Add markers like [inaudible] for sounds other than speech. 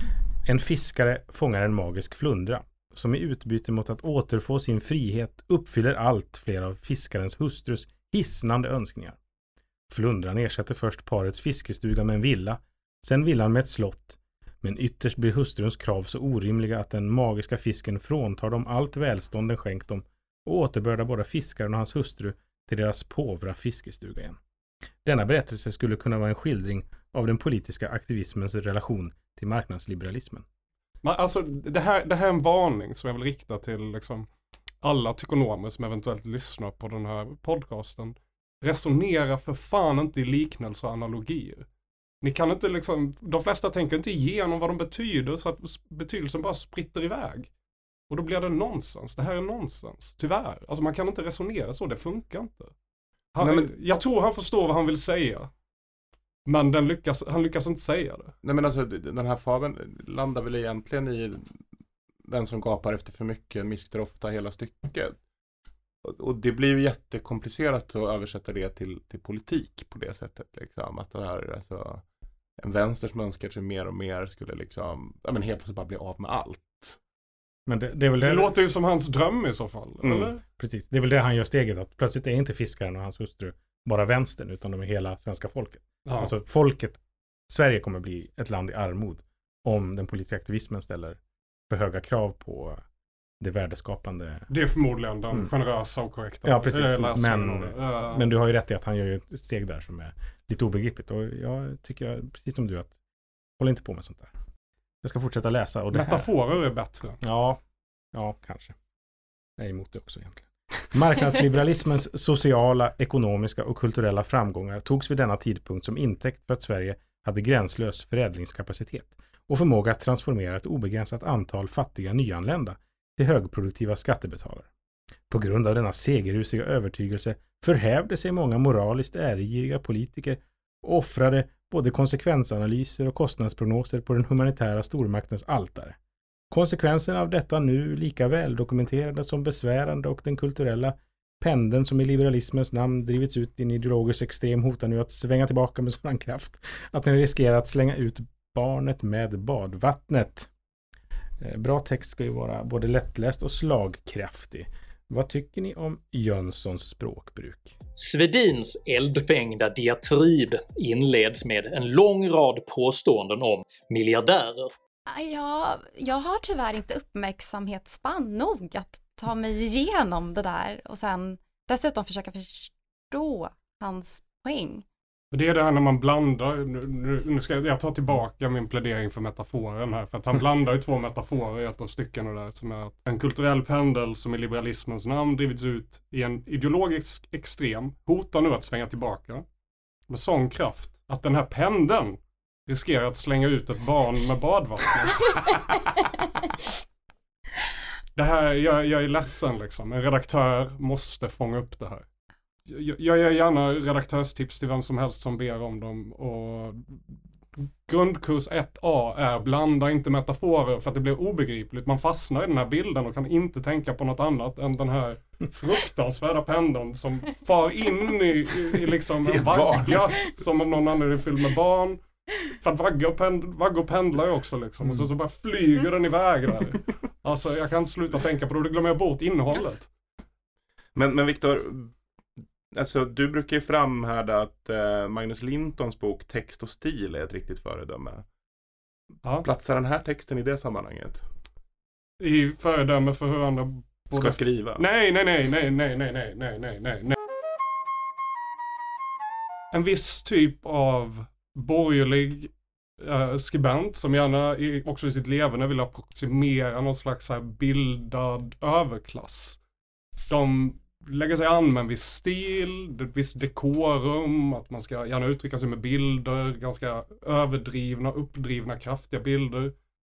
En fiskare fångar en magisk flundra som i utbyte mot att återfå sin frihet uppfyller allt fler av fiskarens hustrus hisnande önskningar. Flundran ersätter först parets fiskestuga med en villa, sen villan med ett slott. Men ytterst blir hustruns krav så orimliga att den magiska fisken fråntar dem allt välstånd den skänkt dem och återbördar både fiskaren och hans hustru till deras påvra fiskestuga igen. Denna berättelse skulle kunna vara en skildring av den politiska aktivismens relation till marknadsliberalismen. Men alltså det här, det här är en varning som jag vill rikta till liksom alla tykonomer som eventuellt lyssnar på den här podcasten. Resonera för fan inte i liknelser och analogier. Ni kan inte liksom, de flesta tänker inte igenom vad de betyder så att betydelsen bara spritter iväg. Och då blir det nonsens. Det här är nonsens. Tyvärr. Alltså man kan inte resonera så, det funkar inte. Han, Nej, men- Jag tror han förstår vad han vill säga. Men den lyckas, han lyckas inte säga det. Nej men alltså den här fabeln landar väl egentligen i den som gapar efter för mycket mister ofta hela stycket. Och- Och det blir ju jättekomplicerat att översätta det till, till politik på det sättet. Liksom. Att det här, alltså, en vänster som önskar sig mer och mer skulle liksom, ja men helt plötsligt bara bli av med allt. Men det, det är väl det, Det låter ju som hans dröm i så fall. Mm. Eller? precis, det är väl det han gör steget att plötsligt är inte fiskaren och hans hustru bara vänstern utan de är hela svenska folket. Ja. Alltså folket, Sverige kommer bli ett land i armod om den politiska aktivismen ställer för höga krav på det värdeskapande. Det är förmodligen den Mm. generösa och korrekta Ja, precis. eh, Men-. Eh, Men du har ju rätt i att han gör ju ett steg där som är lite obegripligt. Och jag tycker precis som du att håll inte på med sånt där. Jag ska fortsätta läsa. Och det här, Metaforer är bättre. Ja, ja kanske. Jag är emot det också egentligen. Marknadsliberalismens sociala, ekonomiska och kulturella framgångar togs vid denna tidpunkt som intäkt för att Sverige hade gränslös förädlingskapacitet och förmåga att transformera ett obegränsat antal fattiga nyanlända till högproduktiva skattebetalare. På grund av denna segerrusiga övertygelse förhävde sig många moraliskt äregiriga politiker och offrade både konsekvensanalyser och kostnadsprognoser på den humanitära stormaktens altare. Konsekvenserna av detta nu lika väl dokumenterade som besvärande och den kulturella pendeln som i liberalismens namn drivits ut i en ideologisk extrem hotar nu att svänga tillbaka med sådan kraft att den riskerar att slänga ut barnet med badvattnet. Eh, bra text ska ju vara både lättläst och slagkraftig. Vad tycker ni om Jönssons språkbruk? Svedins eldfängda diatrib inleds med en lång rad påståenden om miljardärer. Ah, Ja, jag har tyvärr inte uppmärksamhetsspann nog att ta mig igenom det där och sen dessutom försöka förstå hans poäng. Det är det här när man blandar, nu, ska jag, jag ta tillbaka min plädering för metaforen här, för att han [laughs] blandar ju två metaforer i ett av styckena där, som är att en kulturell pendel som i liberalismens namn drivits ut i en ideologisk extrem hotar nu att svänga tillbaka med sån kraft att den här pendeln riskerar att slänga ut ett barn med badvattnet. [laughs] Det här, jag, jag är ledsen liksom. En redaktör måste fånga upp det här. Jag, jag ger gärna redaktörstips till vem som helst som ber om dem. Och grundkurs 1A är blanda inte metaforer för att det blir obegripligt. Man fastnar i den här bilden och kan inte tänka på något annat än den här fruktansvärda pendeln som far in i, i, i liksom en vagga som om någon annan är fylld med barn. För att och, pend, och pendlar ju också liksom. Och så, så bara flyger den iväg där. Alltså jag kan inte sluta tänka på det, då glömmer jag bort innehållet. Men, men Viktor, alltså du brukar ju framhärda att eh, Magnus Lintons bok Text och stil är ett riktigt föredöme. Ja. Platsar den här texten i det sammanhanget? I föredöme för hur andra Ska borde- skriva? Nej, nej, nej, nej, nej, nej, nej, nej, nej, nej, nej. En viss typ av borgerlig eh, skribent som gärna i, också i sitt levande vill approximera någon slags här bildad överklass. De lägger sig an med en viss stil, ett visst dekorum, att man ska gärna uttrycka sig med bilder, ganska överdrivna, uppdrivna, kraftiga bilder